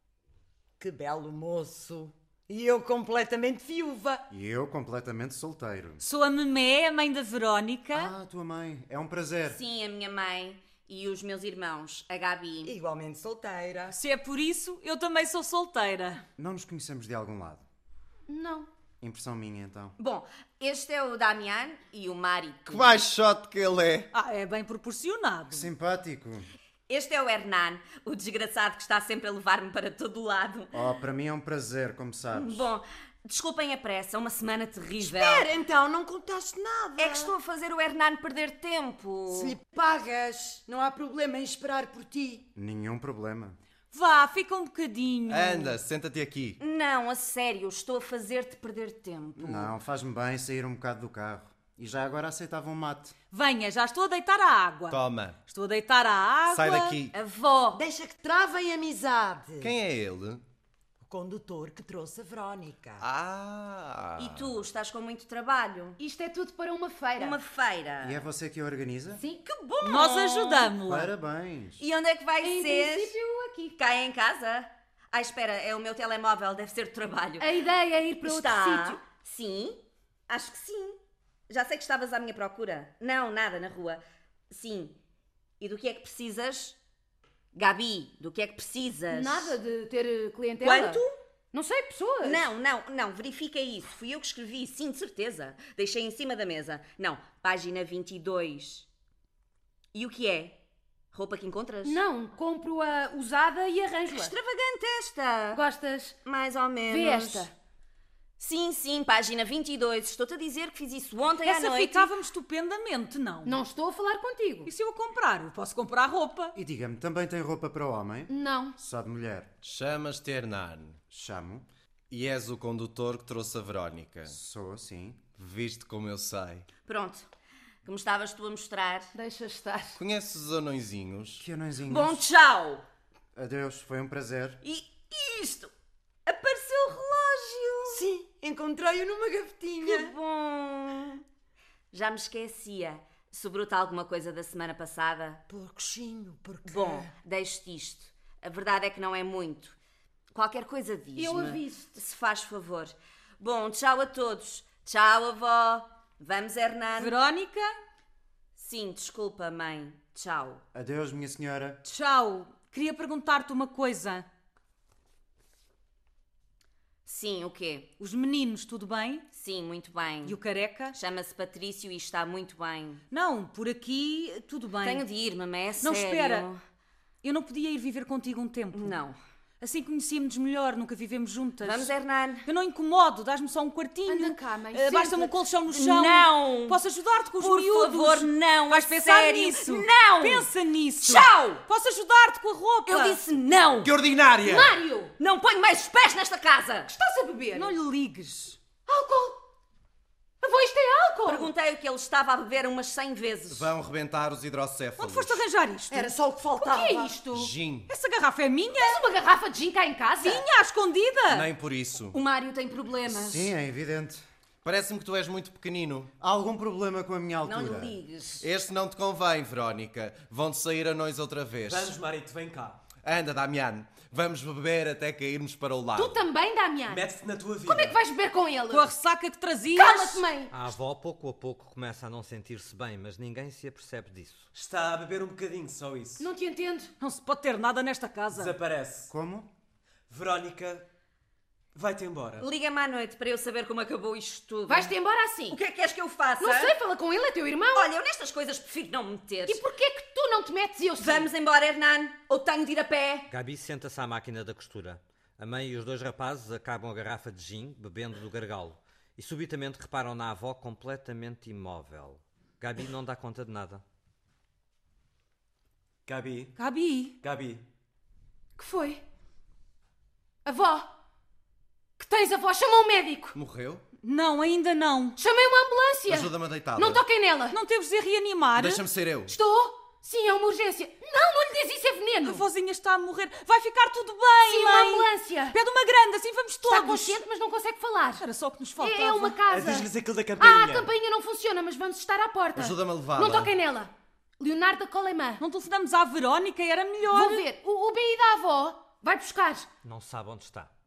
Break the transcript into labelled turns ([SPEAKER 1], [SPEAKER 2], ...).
[SPEAKER 1] Que belo moço! E eu completamente viúva!
[SPEAKER 2] E eu completamente solteiro.
[SPEAKER 3] Sou a Memé, é a mãe da Verónica.
[SPEAKER 2] Ah, tua mãe, é um prazer.
[SPEAKER 4] Sim, a minha mãe e os meus irmãos, a Gabi.
[SPEAKER 1] Igualmente solteira.
[SPEAKER 3] Se é por isso, eu também sou solteira.
[SPEAKER 2] Não nos conhecemos de algum lado.
[SPEAKER 5] Não.
[SPEAKER 2] Impressão minha, então.
[SPEAKER 4] Bom, este é o Damian e o Mari.
[SPEAKER 2] Que baixote que ele é!
[SPEAKER 3] Ah, é bem proporcionado.
[SPEAKER 2] Simpático.
[SPEAKER 4] Este é o Hernan, o desgraçado que está sempre a levar-me para todo o lado.
[SPEAKER 2] Oh, para mim é um prazer, como sabes.
[SPEAKER 4] Bom, desculpem a pressa, é uma semana terrível.
[SPEAKER 1] Espera, então, não contaste nada.
[SPEAKER 4] É que estou a fazer o Hernan perder tempo.
[SPEAKER 1] Se lhe pagas, não há problema em esperar por ti.
[SPEAKER 2] Nenhum problema.
[SPEAKER 3] Vá, fica um bocadinho.
[SPEAKER 6] Anda, senta-te aqui.
[SPEAKER 4] Não, a sério, estou a fazer-te perder tempo.
[SPEAKER 2] Não, faz-me bem sair um bocado do carro. E já agora aceitava um mate.
[SPEAKER 3] Venha, já estou a deitar a água.
[SPEAKER 6] Toma.
[SPEAKER 3] Estou a deitar a água.
[SPEAKER 6] Sai daqui.
[SPEAKER 4] Avó.
[SPEAKER 1] Deixa que travem amizade.
[SPEAKER 6] Quem é ele?
[SPEAKER 1] O condutor que trouxe a Verónica.
[SPEAKER 6] Ah!
[SPEAKER 4] E tu, estás com muito trabalho?
[SPEAKER 5] Isto é tudo para uma feira.
[SPEAKER 4] Uma feira.
[SPEAKER 2] E é você que a organiza?
[SPEAKER 4] Sim, que bom!
[SPEAKER 3] Nós ajudamos-la.
[SPEAKER 2] Parabéns.
[SPEAKER 4] E onde é que vai
[SPEAKER 5] Em
[SPEAKER 4] ser?
[SPEAKER 5] princípio, aqui.
[SPEAKER 4] Cá em casa? Ah, espera, é o meu telemóvel, deve ser de trabalho.
[SPEAKER 5] A ideia é ir para outro
[SPEAKER 4] Está?
[SPEAKER 5] sítio.
[SPEAKER 4] Sim, acho que sim. Já sei que estavas à minha procura. Não, nada, na rua. Sim. E do que é que precisas? Gabi, do que é que precisas?
[SPEAKER 5] Nada de ter eh, clientela.
[SPEAKER 4] Quanto?
[SPEAKER 5] Não sei, pessoas.
[SPEAKER 4] Não, não, não, verifica isso. Fui eu que escrevi, sim, de certeza. Deixei em cima da mesa. Não, página 22. E o que é? Roupa que encontras?
[SPEAKER 5] Não, compro-a usada e
[SPEAKER 4] Que
[SPEAKER 5] arranjo-a.
[SPEAKER 4] extravagante esta!
[SPEAKER 5] Gostas?
[SPEAKER 4] Mais ou menos.
[SPEAKER 5] Vê esta.
[SPEAKER 4] Sim, sim, página 22. Estou-te a dizer que fiz isso ontem à
[SPEAKER 3] Essa
[SPEAKER 4] noite.
[SPEAKER 3] ficava-me estupendamente, não.
[SPEAKER 5] Não estou a falar contigo.
[SPEAKER 3] E se eu a comprar? Eu posso comprar roupa.
[SPEAKER 2] E diga-me, também tem roupa para homem?
[SPEAKER 5] Não.
[SPEAKER 2] Só de mulher?
[SPEAKER 6] Chamas-te Hernan.
[SPEAKER 2] Chamo?
[SPEAKER 6] E és o condutor que trouxe a Verónica.
[SPEAKER 2] Sou, sim.
[SPEAKER 6] Viste como eu sei.
[SPEAKER 4] Pronto, como estavas tu a mostrar.
[SPEAKER 5] Deixa estar.
[SPEAKER 6] Conheces os anõezinhos?
[SPEAKER 2] Que anõezinhos.
[SPEAKER 4] Bom, tchau!
[SPEAKER 2] Adeus, foi um prazer.
[SPEAKER 4] E isto? Apareceu o relógio!
[SPEAKER 1] Sim, encontrei-o numa
[SPEAKER 4] Que
[SPEAKER 1] gavetinha.
[SPEAKER 4] bom! Já me esquecia. Sobrou-te alguma coisa da semana passada?
[SPEAKER 1] Porcoxinho, porque...
[SPEAKER 4] Bom, deixo-te isto. A verdade é que não é muito. Qualquer coisa diz-me.
[SPEAKER 5] Eu aviso-te.
[SPEAKER 4] Se faz favor. Bom, tchau a todos. Tchau, avó. Vamos, Hernando.
[SPEAKER 3] Verónica,
[SPEAKER 4] Sim, desculpa, mãe. Tchau.
[SPEAKER 2] Adeus, minha senhora.
[SPEAKER 3] tchau. Queria perguntar-te uma coisa.
[SPEAKER 4] Sim, o quê?
[SPEAKER 3] Os meninos, tudo bem?
[SPEAKER 4] Sim, muito bem.
[SPEAKER 3] E o careca?
[SPEAKER 4] Chama-se Patrício e está muito bem.
[SPEAKER 3] Não, por aqui tudo bem.
[SPEAKER 4] Tenho de ir, mamãe, é
[SPEAKER 3] Não,
[SPEAKER 4] sério.
[SPEAKER 3] espera. Eu não podia ir viver contigo um tempo.
[SPEAKER 4] Não.
[SPEAKER 3] Assim conhecíamos melhor, nunca vivemos juntas.
[SPEAKER 4] Vamos, Hernan.
[SPEAKER 3] Eu não incomodo, dás-me só um quartinho.
[SPEAKER 5] Anda cá, mãe,
[SPEAKER 3] Eh, Basta-me um
[SPEAKER 5] senta-te.
[SPEAKER 3] colchão no chão.
[SPEAKER 4] Não.
[SPEAKER 3] Posso ajudar-te com os
[SPEAKER 4] Por
[SPEAKER 3] miúdos?
[SPEAKER 4] favor, não,
[SPEAKER 3] Vais
[SPEAKER 4] a
[SPEAKER 3] pensar
[SPEAKER 4] sério,
[SPEAKER 3] nisso.
[SPEAKER 4] não.
[SPEAKER 3] Pensa nisso.
[SPEAKER 4] Tchau.
[SPEAKER 3] Posso ajudar-te com a roupa?
[SPEAKER 4] Eu disse não.
[SPEAKER 6] Que ordinária!
[SPEAKER 5] Mário!
[SPEAKER 4] Não ponho mais os pés nesta casa.
[SPEAKER 5] Estás a beber?
[SPEAKER 3] Não lhe ligues.
[SPEAKER 5] Álcool! Avô, isto é álcool!
[SPEAKER 4] Perguntei o que ele estava a beber umas 100 vezes.
[SPEAKER 6] Vão rebentar os
[SPEAKER 3] Onde
[SPEAKER 6] hidrocéfalos.
[SPEAKER 3] foste arranjar isto?
[SPEAKER 1] Era só o que
[SPEAKER 5] O
[SPEAKER 1] faltava.
[SPEAKER 5] que é isto?
[SPEAKER 6] Gin.
[SPEAKER 3] Essa garrafa é minha?
[SPEAKER 5] Tens uma garrafa de gin cá em casa?
[SPEAKER 3] Minha, à escondida.
[SPEAKER 6] Nem por isso.
[SPEAKER 5] O Mário tem problemas.
[SPEAKER 2] Sim, é evidente.
[SPEAKER 6] Parece-me que tu és muito pequenino.
[SPEAKER 2] Há algum problema com a minha
[SPEAKER 4] Não
[SPEAKER 2] altura?
[SPEAKER 4] lhe ligues.
[SPEAKER 6] Este não te convém, Verónica. Vão-te sair anões outra vez.
[SPEAKER 7] Vamos, marido, vem cá.
[SPEAKER 6] Anda, Damiano. Vamos beber até cairmos para o lado.
[SPEAKER 5] Tu também, Damian?
[SPEAKER 7] Mete-te na tua vida.
[SPEAKER 5] Como é que vais beber com ele?
[SPEAKER 3] Com a ressaca que trazias.
[SPEAKER 5] Cala-te, mãe!
[SPEAKER 8] A avó, pouco a pouco, começa a não sentir-se bem, mas ninguém se apercebe disso.
[SPEAKER 7] Está a beber um bocadinho, só isso.
[SPEAKER 5] Não te entendo.
[SPEAKER 3] Não se pode ter nada nesta casa.
[SPEAKER 7] Desaparece.
[SPEAKER 2] Como?
[SPEAKER 7] Verónica, vai-te embora.
[SPEAKER 4] Liga-me à noite para eu saber como acabou isto tudo.
[SPEAKER 5] Vais-te embora assim.
[SPEAKER 4] O que é que queres que eu faça?
[SPEAKER 5] Não sei, fala com ele, é teu irmão.
[SPEAKER 4] Olha, eu nestas coisas prefiro não me meter.
[SPEAKER 5] E porquê que tu não te metes e eu sei?
[SPEAKER 4] Vamos embora, Hernan. Ou tenho de ir a pé.
[SPEAKER 8] Gabi senta-se à máquina da costura. A mãe e os dois rapazes acabam a garrafa de gin, bebendo do gargalo. E subitamente reparam na avó completamente imóvel. Gabi não dá conta de nada.
[SPEAKER 7] Gabi,
[SPEAKER 3] Gabi,
[SPEAKER 7] Gabi,
[SPEAKER 5] Que foi? Avó! Que tens, avó? Chama um médico!
[SPEAKER 6] Morreu?
[SPEAKER 3] não, ainda não.
[SPEAKER 5] Chamei uma ambulância!
[SPEAKER 6] Ajuda-me a deitá-la.
[SPEAKER 5] Não toquem nela!
[SPEAKER 3] Não temos de a reanimar.
[SPEAKER 6] Deixa-me ser eu.
[SPEAKER 5] Estou? Sim, é uma urgência! Não, não lhe diz isso, é veneno!
[SPEAKER 3] A vozinha está a morrer. Vai ficar tudo bem,
[SPEAKER 5] Sim, uma
[SPEAKER 3] mãe.
[SPEAKER 5] ambulância!
[SPEAKER 3] Pede uma grande, assim vamos todos.
[SPEAKER 5] Está tá consciente, mas não consegue falar!
[SPEAKER 3] Era só o que nos faltava.
[SPEAKER 5] É, é uma
[SPEAKER 7] ah,
[SPEAKER 5] casa!
[SPEAKER 7] diz-lhes aquilo da
[SPEAKER 5] Ah,
[SPEAKER 7] campainha.
[SPEAKER 5] a campainha não funciona, mas vamos estar à porta!
[SPEAKER 6] Ajuda-me a levá-la.
[SPEAKER 5] Não toquem nela! Leonardo Coleman!
[SPEAKER 3] Não telefonamos à Verónica, era melhor.
[SPEAKER 5] Vou ver! O, o BI da avó vai buscar!
[SPEAKER 8] Não sabe onde está.